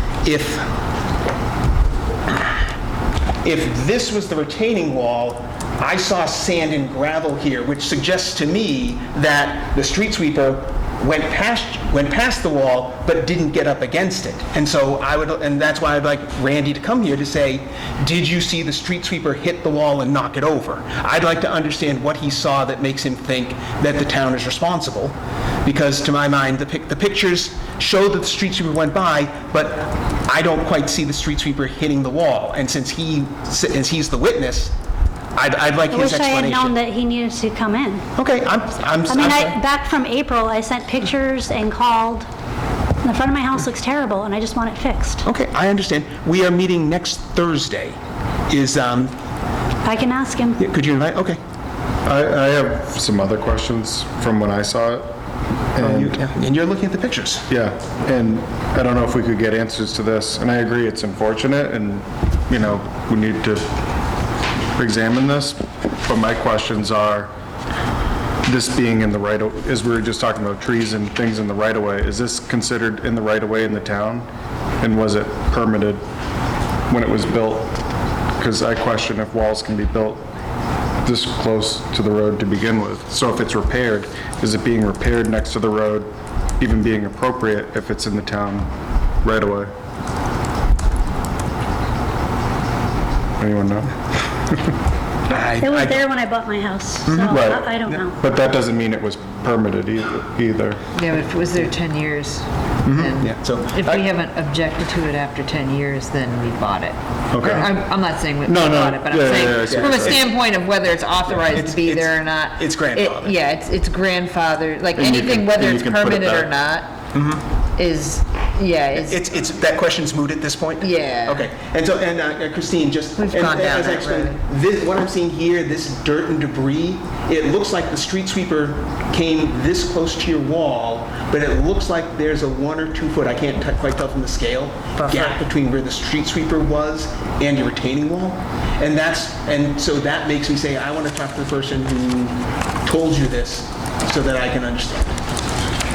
if, if this was the retaining wall, I saw sand and gravel here, which suggests to me that the street sweeper went past, went past the wall, but didn't get up against it. And so I would, and that's why I'd like Randy to come here to say, did you see the street sweeper hit the wall and knock it over? I'd like to understand what he saw that makes him think that the town is responsible, because to my mind, the pic, the pictures show that the street sweeper went by, but I don't quite see the street sweeper hitting the wall. And since he, since he's the witness, I'd, I'd like I his wish I had explanation. known that he needed to come in. Okay, I'm, I'm, I'm I mean, sorry. I, back from April, I sent pictures and called. The front of my house looks terrible, and I just want it fixed. Okay, I understand. We are meeting next Thursday. Is, um, I can ask him. yeah, could you invite, okay. I, I have some other questions from when I saw it. You- And, yeah, And you're looking at the pictures. yeah, and I don't know if we could get answers to this, and I agree, it's unfortunate, and, you know, we need to examine this, but my questions are, this being in the right, o- as we were just talking about trees and things in the right of way, is this considered in the right of way in the town? And was it permitted when it was built? Because I question if walls can be built this close to the road to begin with. So if it's repaired, is it being repaired next to the road, even being appropriate if it's in the town right away? Anyone know? I- It I- Mm-hmm. was there when I bought my house, so Right. Oh, I I don't know. But that doesn't mean it was permitted either. either. Yeah, but if it was there 10 years, Mm-hmm. then, Yeah, so if I- we haven't objected to it after 10 years, then we bought it. Okay. I'm I'm not saying we we No, no, bought it, but I'm yeah, yeah, yeah, I saying, see what from a you're saying. standpoint of whether it's authorized It's- to be it's- there or not. it's it- grandfathered. Yeah, it's it's grandfathered, like And you anything, can- whether and you it's can put it Mm-hmm. permitted or not, is, yeah, is, It's, it's, that question's moot at this point? Yeah. Okay, and so, and uh, Christine, just. We've and- gone and down as I that explained, road. This, what I'm seeing here, this dirt and debris, it looks like the street sweeper came this close to your wall, but it looks like there's a one or two foot, I can't t- quite tell from the scale, gap between where the street sweeper was and your retaining wall. And that's, and so that makes me say, I want to talk to the person who told you this so that I can understand.